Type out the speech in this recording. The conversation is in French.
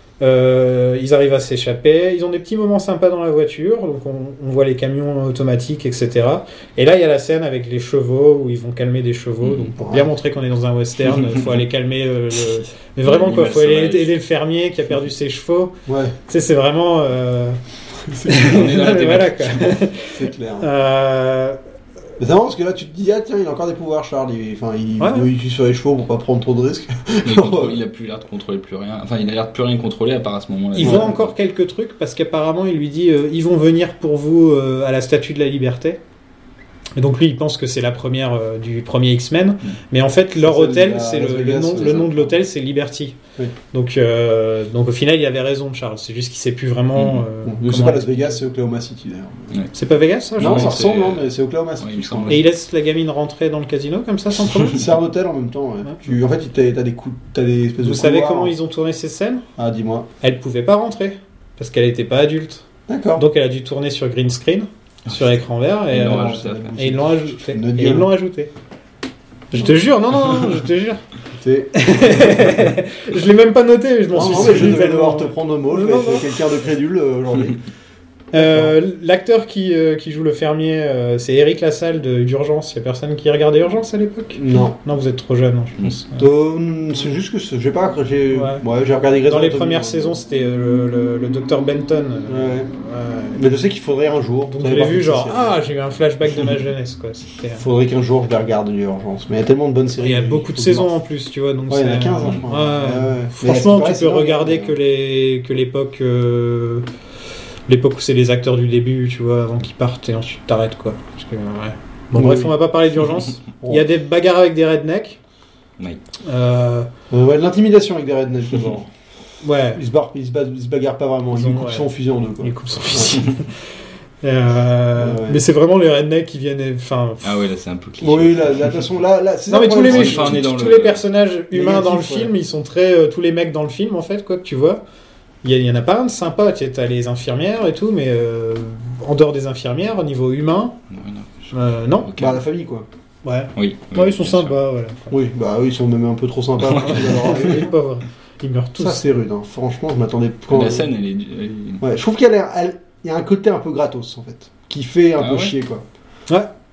Euh, ils arrivent à s'échapper. Ils ont des petits moments sympas dans la voiture. Donc on, on voit les camions automatiques, etc. Et là, il y a la scène avec les chevaux où ils vont calmer des chevaux. Mhm. Donc pour bien montrer qu'on est dans un western, il faut aller calmer euh, le. Mais vraiment quoi, L'animal faut aller sauvage. aider le fermier qui a perdu ses chevaux. Ouais, Tu sais, c'est vraiment. euh, c'est, On est dans la mais voilà, quoi. c'est clair. Euh, Mais c'est marrant parce que là, tu te dis, ah tiens, il a encore des pouvoirs, Charles. Il, enfin, il, Ouais. il tue sur les chevaux pour pas prendre trop de risques. Mais il contrôle- il a plus l'air de contrôler plus rien. Enfin, il a l'air de plus rien contrôler à part à ce moment-là. Il vend encore quelques trucs parce qu'apparemment il lui dit euh, ils vont venir pour vous euh, à la Statue de la Liberté. Et donc lui, il pense que c'est la première euh, du premier X-Men, Mm. mais en fait, leur C'est celle hôtel, à c'est Las le, le Vegas, nom, c'est le ça. nom de l'hôtel, c'est Liberty. Oui. Donc, euh, donc au final, il avait raison, Charles. C'est juste qu'il sait plus Mm. vraiment. euh, Bon, comment- c'est pas Las Vegas, c'est Oklahoma City d'ailleurs. C'est pas Vegas, ça Non, Charles oui, ça c'est- ressemble, non, mais c'est Oklahoma City. Ouais, il me je crois. semble. Et il laisse la gamine rentrer dans le casino comme ça, sans problème. C'est un hôtel en même temps. ouais. Ouais. Tu- en fait, t'as t'as des coups, t'as des espèces de. Vous savez couloirs. comment ils ont tourné ces scènes Ah, dis-moi. Elle pouvait pas rentrer parce qu'elle était pas adulte. D'accord. Donc elle a dû tourner sur green screen, Ah, sur l'écran vert, et, Ils euh, l'ont alors, rajouté ça après. va être et ils l'ont ajouté. Notre Et ils gueule. l'ont ajouté. Je te jure, non, non, non, je te jure. T'es- je l'ai même pas noté, mais je m'en Non, suis non, mais Ah, je souvenu devais tellement. devoir te prendre au mot. Je Non, vais non, être non. quelqu'un de crédule euh, aujourd'hui. Euh, L'acteur qui, euh, qui joue le fermier, euh, c'est Eric Lassalle de- d'Urgence. Il a personne qui regardait Urgence à l'époque non. Mm. Non, vous êtes trop jeune, hein, je pense. Euh, Donc, C'est juste que c'est- j'ai pas. J'ai Ouais. ouais, j'ai regardé Grey's Dans les Anatomy, premières ouais. saisons, c'était euh, le, le- le docteur Benton. euh, Ouais. ouais. Mais je sais qu'il faudrait un jour. Donc ça je l'ai dépend vu de genre, la série. ah, j'ai eu un flashback de ma jeunesse, quoi. C'était, euh, Faudrait qu'un jour je la regarde, l'urgence. Mais il y a tellement de bonnes séries. Il y a beaucoup faut de que saisons je en plus, tu vois. Donc m'en- Ouais, il y en a c'est- 15, hein, je crois. Ouais. Ouais, ouais. Mais Franchement, c'est tu pareil, peux c'est regarder dingue, que les que l'époque euh, l'époque où c'est les acteurs du début, tu vois, avant qu'ils partent et ensuite t'arrêtes quoi. Parce que, ouais. Bon Oui. bref, on va pas parler d'urgence. Il y a des bagarres avec des rednecks. Oui. Euh, Euh, ouais, de L'intimidation avec des rednecks d'abord. ouais. Ils se, barrent- ils se ba- ils se bagarrent pas vraiment, ils Ils ont- coupent ouais. son fusil en deux. Quoi. Ils coupent son fusil. Euh, Ouais, ouais. Mais c'est vraiment les rednecks qui viennent. Enfin. Ah ouais, là c'est un peu cliché. Oui, là, là, de toute façon, là, là c'est Non ça mais le tous les, problème, mecs, c'est que- enfin, on est dans tous le- les personnages humains dans le Négatif, ouais. film, ils sont très euh, tous les mecs dans le film en fait quoi que tu vois. Il y, a- il y en a pas un de sympa. Tu sais, T'as les infirmières et tout, mais euh, en dehors des infirmières, au niveau humain, Non, non, je- euh, non. Ok. Bah, la famille, quoi. Ouais. Oui. Mm, Ouais, ils sont bien sûr. sympas. Voilà. Oui, bah, eux, ils sont même un peu trop sympas. pour qu'ils leur arrivent. les pauvres, ils meurent tous. ça, c'est rude. hein. Franchement, je m'attendais quand- La scène, elle est. elle est- Ouais, je trouve qu'il y a l'air- elle- il y a un côté un peu gratos, en fait, qui fait un Ah peu ouais chier, quoi. Ouais.